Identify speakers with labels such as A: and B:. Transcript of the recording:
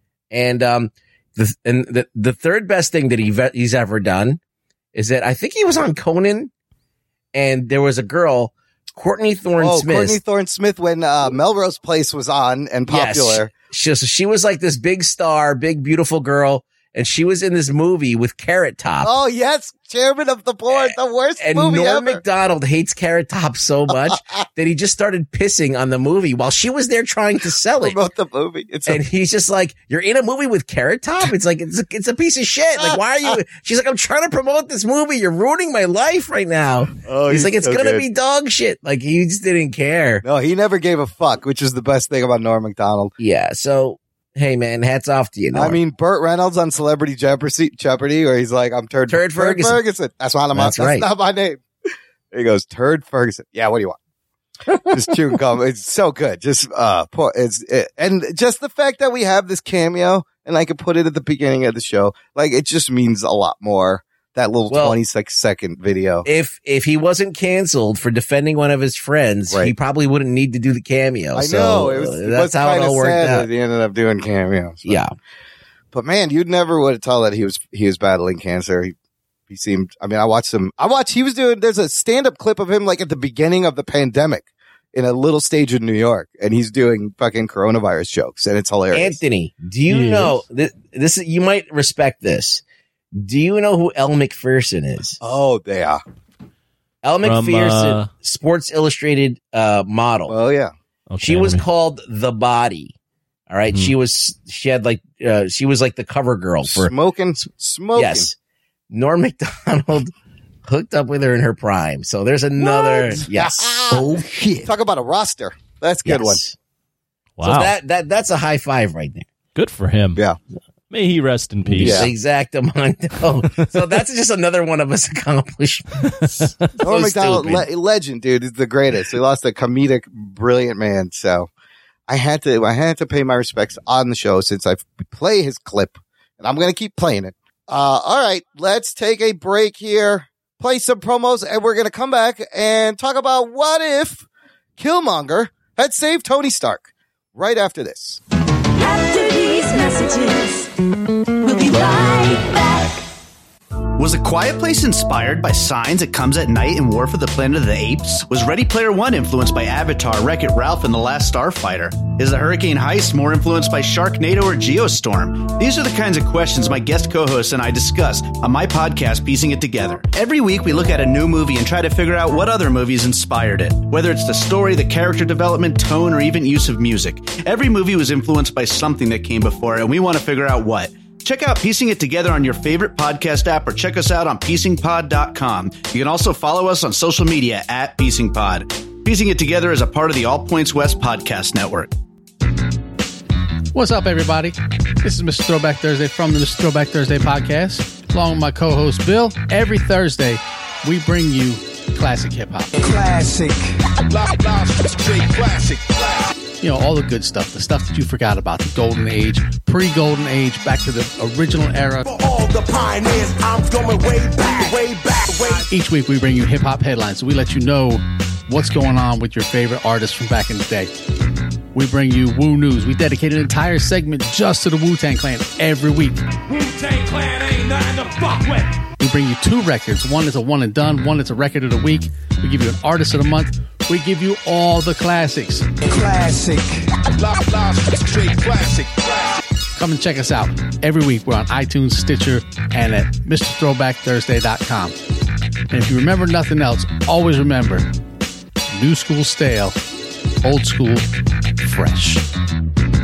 A: And, um, the, and the, the third best thing that he, ve- he's ever done is that I think he was on Conan and there was a girl, Courtney Thorne
B: oh,
A: Smith.
B: Courtney Thorne Smith when uh, Melrose Place was on and
A: Yes.
B: popular.
A: she, so she was like this big star, big beautiful girl, and she was in this movie with Carrot Top.
B: Oh yes, Chairman of the Board, the worst
A: and
B: movie
A: Norm
B: ever.
A: Macdonald hates Carrot Top so much that he just started pissing on the movie while she was there trying to sell it.
B: Promote the movie. It's
A: And he's just like, "You're in a movie with Carrot Top. It's like it's a, it's a piece of shit. Like, why are you?" She's like, "I'm trying to promote this movie. You're ruining my life right now."
B: oh,
A: he's, like, "It's
B: so
A: gonna
B: good.
A: be dog shit." Like he just didn't care.
B: No, he never gave a fuck, which is the best thing about Norm Macdonald.
A: Yeah. So hey, man, hats off to you. Norm.
B: I mean, Burt Reynolds on Celebrity Jeopardy, Jeopardy where he's like, I'm Turd,
A: Turd Ferguson.
B: That's why I'm
A: That's
B: That's,
A: right.
B: not my name. He goes, Turd Ferguson. Yeah, what do you want? just chewing gum. It's so good. Just, uh, poor, it's, it, and just the fact that we have this cameo and I could put it at the beginning of the show, like it just means a lot more. That little
A: Well-
B: 26 second video.
A: if if he wasn't canceled for defending one of his friends,
B: Right.
A: he probably wouldn't need to do the cameo.
B: I
A: so
B: know. It was,
A: uh,
B: it
A: that's
B: was
A: how it
B: kinda
A: all worked
B: sad
A: out.
B: that he ended up doing cameos. but-
A: Yeah,
B: But man, you never would have told that he was he was battling cancer. He, he seemed. I mean, I watched him. I watched. He was doing. There's a stand up clip of him like at the beginning of the pandemic in a little stage in New York, and he's doing fucking coronavirus jokes, and it's hilarious.
A: Anthony, do you
C: Yes.
A: know this? This is- you might respect this. Do you know who El McPherson is?
B: oh, they are.
A: El
C: From,
A: McPherson,
C: uh,
A: Sports Illustrated uh, model.
B: Oh yeah.
C: Okay,
A: she was
C: let me-
A: called the Body. All right,
C: Hmm.
A: she was she had like uh, she was like the cover girl Oh, for
B: Smoking, smoking.
A: yes. Norm Macdonald hooked up with her in her prime. So there's another yes. oh shit.
B: Talk about a roster. That's a good one.
C: wow,
A: So that that that's a high five right there.
C: good for him.
B: Yeah.
C: may he rest in peace.
B: Yeah.
A: Exactamundo. so that's just another one of his accomplishments.
B: Norm
A: So
B: Macdonald,
A: stupid.
B: le- legend, dude, is the greatest. We lost a comedic, brilliant man. So I had to, I had to pay my respects on the show since I play his clip, and I'm gonna keep playing it. Uh, all right, let's take a break here, play some promos, and we're gonna come back and talk about what if Killmonger had saved Tony Stark. Right after this.
D: After these messages, we'll be right back.
E: Was A Quiet Place inspired by signs that comes at night in War for the Planet of the Apes? Was Ready Player One influenced by Avatar, Wreck It Ralph, and The Last Starfighter? Is the Hurricane Heist more influenced by Sharknado or Geostorm? These are the kinds of questions my guest co hosts and I discuss on my podcast, Piecing It Together. Every week, we look at a new movie and try to figure out what other movies inspired it, whether it's the story, the character development, tone, or even use of music. Every movie was influenced by something that came before it, and we want to figure out what. Check out Piecing It Together on your favorite podcast app or check us out on piecingpod.com. You can also follow us on social media at piecingpod. Piecing It Together is a part of the All Points West Podcast Network.
F: What's up, everybody? This is Mr. Throwback Thursday from the Mr. Throwback Thursday podcast, along with my co host Bill. Every Thursday, we bring you classic hip hop. Classic. you know, all the good stuff, the stuff that you forgot about, the golden age, pre golden age, back to the original era.
G: For all the pioneers, I'm going way back, way back, way
F: Each week we bring you hip hop headlines. So we let you know what's going on with your favorite artists from back in the day. We bring you Woo News. We dedicate an entire segment just to the Wu Tang Clan every week.
G: Wu-Tang Clan ain't nothing to fuck with.
F: We bring you two records. One is a one and done, one is a record of the week. We give you an artist of the month. We give you all the classics.
G: Classic. Live, live, straight classic.
F: Come and check us out. Every week we're on iTunes, Stitcher, and at MrThrowbackThursday.com. And if you remember nothing else, always remember new school stale, old school fresh.